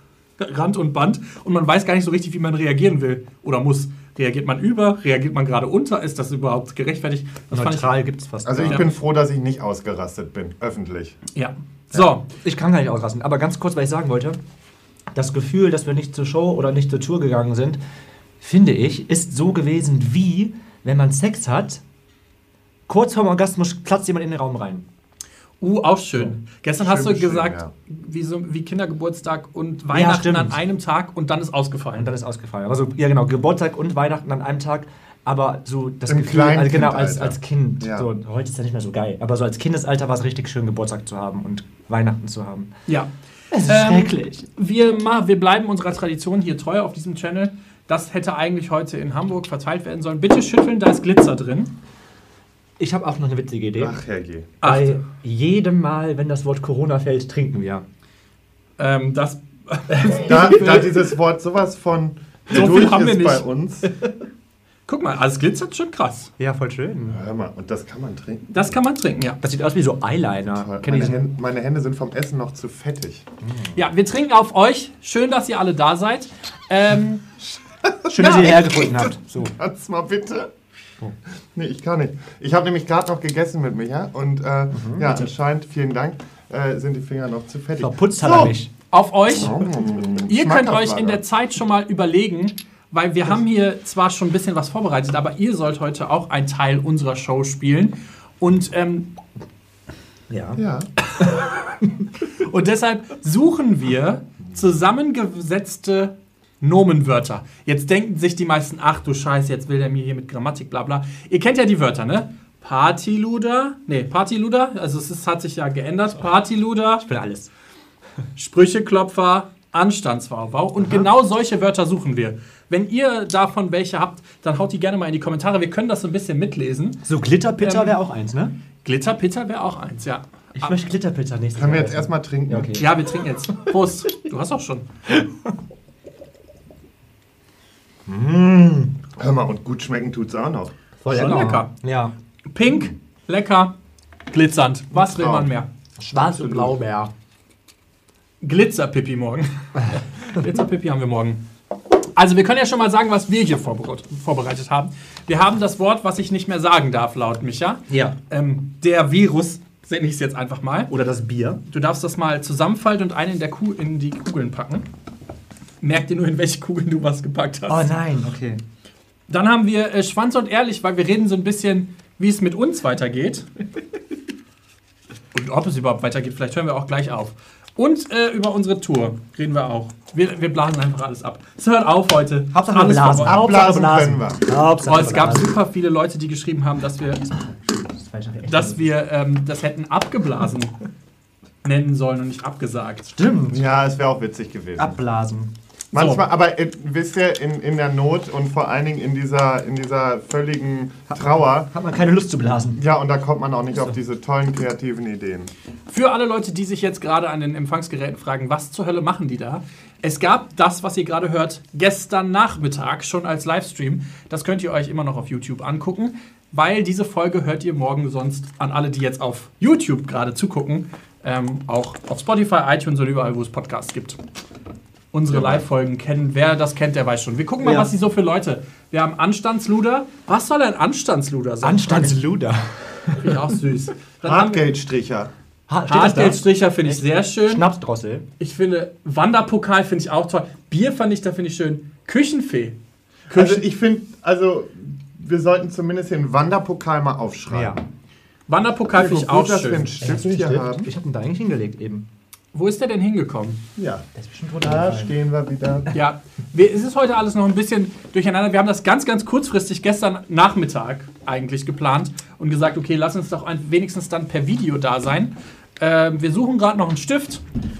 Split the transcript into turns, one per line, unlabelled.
Rand und Band und man weiß gar nicht so richtig, wie man reagieren will oder muss. Reagiert man über? Reagiert man gerade unter? Ist das überhaupt gerechtfertigt? Das fand ich-
Neutral gibt es fast.
Also ich
gar
bin froh, dass ich nicht ausgerastet bin, öffentlich.
Ja. So,
nicht. ich kann gar nicht ausrasten. Aber ganz kurz, was ich sagen wollte. Das Gefühl, dass wir nicht zur Show oder nicht zur Tour gegangen sind, finde ich, ist so gewesen wie, wenn man Sex hat, kurz vorm Orgasmus platzt jemand in den Raum rein.
uh, auch schön. Gestern hast du
Schön, schön,
gesagt,
ja.
wie, so, wie Kindergeburtstag und Weihnachten
stimmt.
an einem Tag und dann ist ausgefallen.
Und dann ist ausgefallen. Also, ja genau, Geburtstag und Weihnachten an einem Tag, aber so das
Im
Gefühl,
kleinen
also, genau, als,
Kindalter.
als Kind.
Ja.
So, heute ist das nicht mehr so geil, aber so als Kindesalter war es richtig schön, Geburtstag zu haben und Weihnachten zu haben.
ja.
Es ist
Ähm,
schrecklich.
Wir, ma- wir bleiben unserer Tradition hier treu auf diesem Channel. Das hätte eigentlich heute in Hamburg verteilt werden sollen. Bitte schütteln, da ist Glitzer drin.
Ich habe auch noch eine witzige Idee.
Ach, Herrje.
Achte.
Bei jedem Mal, wenn das Wort Corona fällt, trinken wir.
Ähm, das,
Da, da dieses Wort sowas von
So viel haben wir
ist
nicht.
bei uns.
guck mal, alles glitzert schon krass.
Ja, voll schön.
Hör mal, und das kann man trinken.
Das kann man trinken, ja.
Das sieht aus wie so Eyeliner. Kennt ihr
Meine,
diesen-
Hände, meine Hände sind vom Essen noch zu fettig.
Ja, wir trinken auf euch. Schön, dass ihr alle da seid. Ähm,
Schön, dass ihr hierher gefunden habt. So.
Kannst mal bitte?
Oh.
Nee, ich kann nicht. Ich habe nämlich gerade noch gegessen mit Micha und äh,
Mhm,
ja, anscheinend, vielen Dank, äh, sind die Finger noch zu fettig.
Verputzt hat er mich.
auf euch.
Mm,
Ihr könnt euch
Schmackhaftlager.
in der Zeit schon mal überlegen, weil wir haben hier zwar schon ein bisschen was vorbereitet, aber ihr sollt heute auch einen Teil unserer Show spielen. Und, ähm,
Ja.
Ja,
und deshalb suchen wir zusammengesetzte Nomenwörter. Jetzt denken sich die meisten, ach du Scheiße, jetzt will der mir hier mit Grammatik, bla bla. Ihr kennt ja die Wörter, ne? Partyluder, nee, Partyluder, also es ist, hat sich ja geändert. Partyluder,
Ich will alles.
Sprücheklopfer, Anstandsverbrauch. Und genau solche Wörter suchen wir. Wenn ihr davon welche habt, dann haut die gerne mal in die Kommentare. Wir können das so ein bisschen mitlesen.
So Glitterpitter
Ähm,
wäre auch eins, ne?
Glitterpitter wäre auch eins, ja.
Ich möchte Glitterpitter nächstes
Können wir
Mal
jetzt
essen.
erstmal trinken?
Ja, okay.
Ja, wir trinken jetzt. Prost. Du hast auch schon.
Hör mal, und gut schmecken tut's auch noch.
Voll
Schon lecker.
Ja.
Pink, lecker, glitzernd. Was will man
Braun.
mehr?
Schwarz und Blaubeer.
Glitzerpippi morgen. Glitzerpippi haben wir morgen. Also wir können ja schon mal sagen, was wir hier vorbereitet vorbereitet haben. Wir haben das Wort, was ich nicht mehr sagen darf, laut Micha.
Ja.
Ähm, der Virus, nenne ich es jetzt einfach mal.
Oder das Bier.
Du darfst das mal zusammenfalten und einen in, der Ku in die Kugeln packen. Merk dir nur, in welche Kugeln du was gepackt hast.
Oh nein, okay.
Dann haben wir äh, Schwanz und Ehrlich, weil wir reden so ein bisschen, wie es mit uns weitergeht. und ob es überhaupt weitergeht, vielleicht hören wir auch gleich auf. Und äh, über unsere Tour reden wir auch. Wir, wir blasen einfach alles ab. Es hört auf heute.
Hauptsache
alles
blasen.
vorbei.
Hauptsache
Abblasen
blasen.
können wir.
Hauptsache
Oh, es gab
blasen.
super viele Leute, die geschrieben haben, dass wir, dass wir ähm, das hätten abgeblasen nennen sollen und nicht abgesagt.
Stimmt.
Ja, es wäre auch witzig gewesen.
Abblasen.
Manchmal, aber äh, wisst ihr, in, in der Not und vor allen Dingen in dieser, in dieser völligen Trauer,
Hat man keine Lust zu blasen.
ja, und da kommt man auch nicht auf diese tollen kreativen Ideen.
Für alle Leute, die sich jetzt gerade an den Empfangsgeräten fragen, was zur Hölle machen die da? Es gab das, was ihr gerade hört, gestern Nachmittag schon als Livestream. Das könnt ihr euch immer noch auf YouTube angucken, weil diese Folge hört ihr morgen sonst an alle, die jetzt auf YouTube gerade zugucken, ähm, auch auf Spotify, iTunes und überall, wo es Podcasts gibt. Unsere Live-Folgen kennen. Wer das kennt, der weiß schon. Wir gucken mal,
Ja.
was die so für Leute. Wir haben Anstandsluder. Was soll ein Anstandsluder sein?
Anstandsluder.
Finde ich auch süß. Dann haben wir-
Hardgeldstricher.
Hardgeld.
Hartgeldstricher finde ich sehr schön.
Schnapsdrossel.
Ich finde, Wanderpokal finde ich auch toll. Bier fand ich, da finde ich schön. Küchenfee.
Also ich finde, also wir sollten zumindest den Wanderpokal mal aufschreiben.
Wanderpokal finde ich auch
dass wir
schön.
einen Stift hier haben.
Äh, Ich habe ihn da eigentlich hingelegt eben.
Wo ist der denn hingekommen?
Ja,
Der ist bestimmt
da stehen wir wieder.
Ja, wir, es ist heute alles noch ein bisschen durcheinander. Wir haben das ganz, ganz kurzfristig gestern Nachmittag eigentlich geplant und gesagt, okay, lass uns doch ein, wenigstens dann per Video da sein. Ähm, wir suchen gerade noch einen Stift.